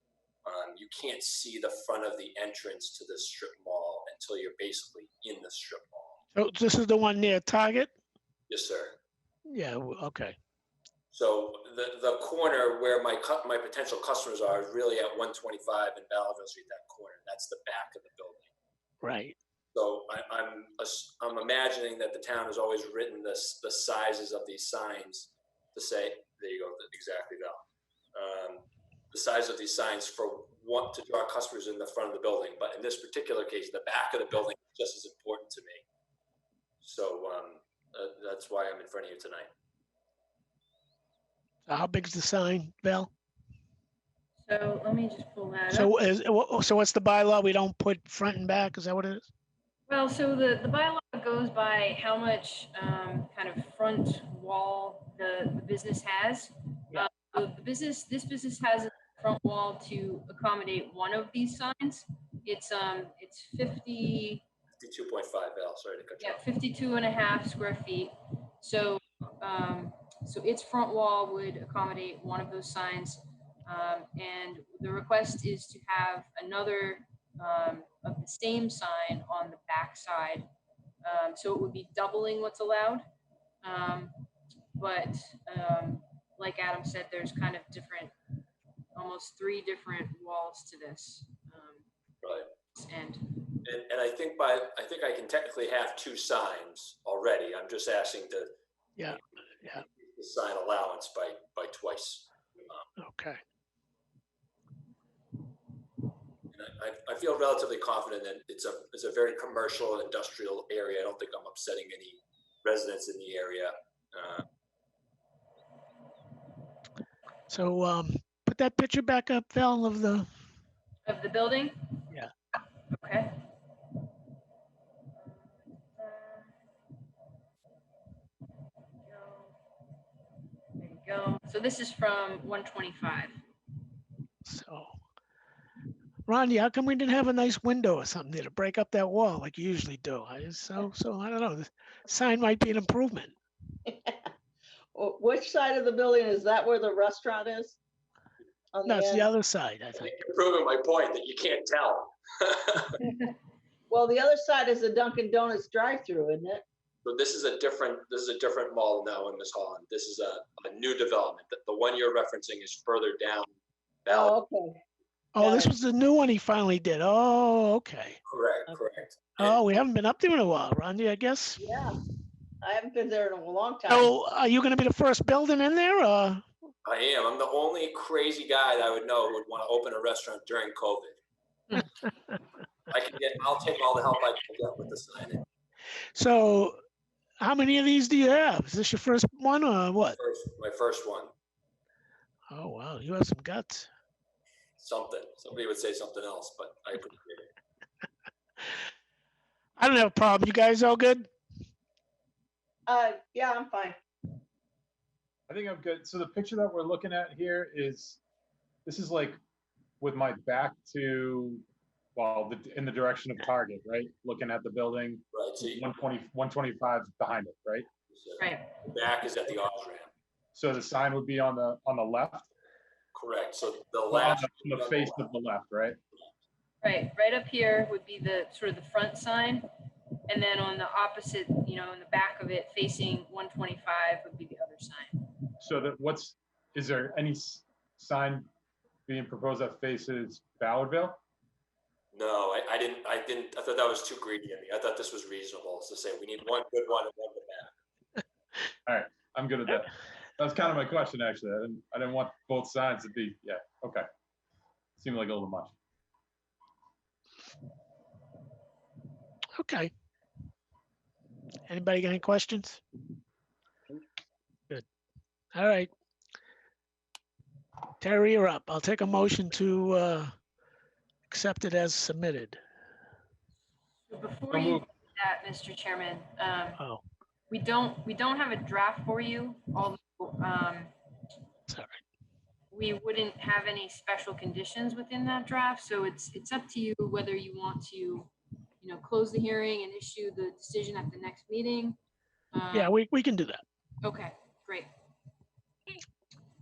Um, you can't see the front of the entrance to the strip mall until you're basically in the strip mall. So Oh, this is the one near Target? Yes, sir. Yeah, w- okay. So the, the corner where my, cu- my potential customers are is really at 125 and Ballinger Street, that corner. That's the back of the building. Right. So I, I'm, ass- I'm imagining that the town has always written this, the sizes of these signs to say, there you go, th- exactly, Val. Um, The size of these signs for what, to draw customers in the front of the building, but in this particular case, the back of the building is just as important to me. So, um, uh, that's why I'm in front of you tonight. So How big's the sign, Bill? So let me just pull that up. So is, wha- so what's the bylaw? We don't put front and back? Is that what it is? Well, so the, the bylaw goes by how much um, kind of front wall the, the business has. Yeah. Uh, so The business, this business has a front wall to accommodate one of these signs. It's, um, it's 50, Fifty-two point five, Val, sorry to cut you Yeah, off. 52 and a half square feet. So, um, so its front wall would accommodate one of those signs. Um, and the request is to have another, um, of the same sign on the backside. Um, so it would be doubling what's allowed. Um, but, um, like Adam said, there's kind of different, almost three different walls to this. um, Right. And And, and I think by, I think I can technically have two signs already. I'm just asking to. Yeah, yeah. the Sign allowance by, by twice. Okay. And I, I- I feel relatively confident that it's a, it's a very commercial and industrial area. I don't think I'm upsetting any residents in the area. Uh, So, um, put that picture back up, Bill, of the, Of the building? Yeah. Okay. There you go. So this is from 125. so. Rodney, how come we didn't have a nice window or something there to break up that wall like you usually do? I just, so, so I don't know. The Sign might be an improvement. Wh- Which side of the building? Is that where the restaurant is? On No, it's the end? other side, I think. You're Proving my point that you can't tell. Well, the other side is the Dunkin' Donuts drive-through, isn't it? But this is a different, this is a different mall now in Miss Holland. This is a, a new development. The, the one you're referencing is further down. Ballard, Oh, okay. Oh, this Got it. was the new one he finally did. Oh, okay. correct, Okay. correct. And- Oh, we haven't been up there in a while, Rodney, I guess. Yeah. I haven't been there in a long time. So are you gonna be the first building in there or? I am. I'm the only crazy guy that I would know would want to open a restaurant during COVID. I can get, I'll take all the help I can get with the sign in So how many of these do you have? Is this your first one or what? first, my first one. Oh, wow, you have some guts. Something. Somebody would say something else, but I appreciate it. I don't have a problem. You guys all good? Uh, yeah, I'm fine. I think I'm good. So the picture that we're looking at here is, this is like with my back to, well, the- in the direction of Target, right? Looking at the building, Right. So you, 120, 125 is behind it, right? so Right. the back is at the off ramp. So the sign would be on the, on the left, Correct. So the on the- last. on the face of the left, right? Right. Right up here would be the sort of the front sign. And then on the opposite, you know, in the back of it facing 125 would be the other sign. So that what's, is there any s- sign being proposed that faces Ballardville? No, I, I didn't, I didn't, I thought that was too greedy of me. I thought this was reasonable. It's to say we need one good one and one bad. I'm good at that. That's kind of my question, actually. I didn't, I didn't want both sides to be, yeah, okay. Seemed like a little much. Okay. Anybody got any questions? Good. All right. Terry, you're up. I'll take a motion to uh, accept it as submitted. So Before So you moved. do that, Mr. Chairman, um, Oh, We don't, we don't have a draft for you, although um, sorry. we wouldn't have any special conditions within that draft. So it's, it's up to you whether you want to, you know, close the hearing and issue the decision at the next meeting. Um, Yeah, we, we can do that. Okay, great.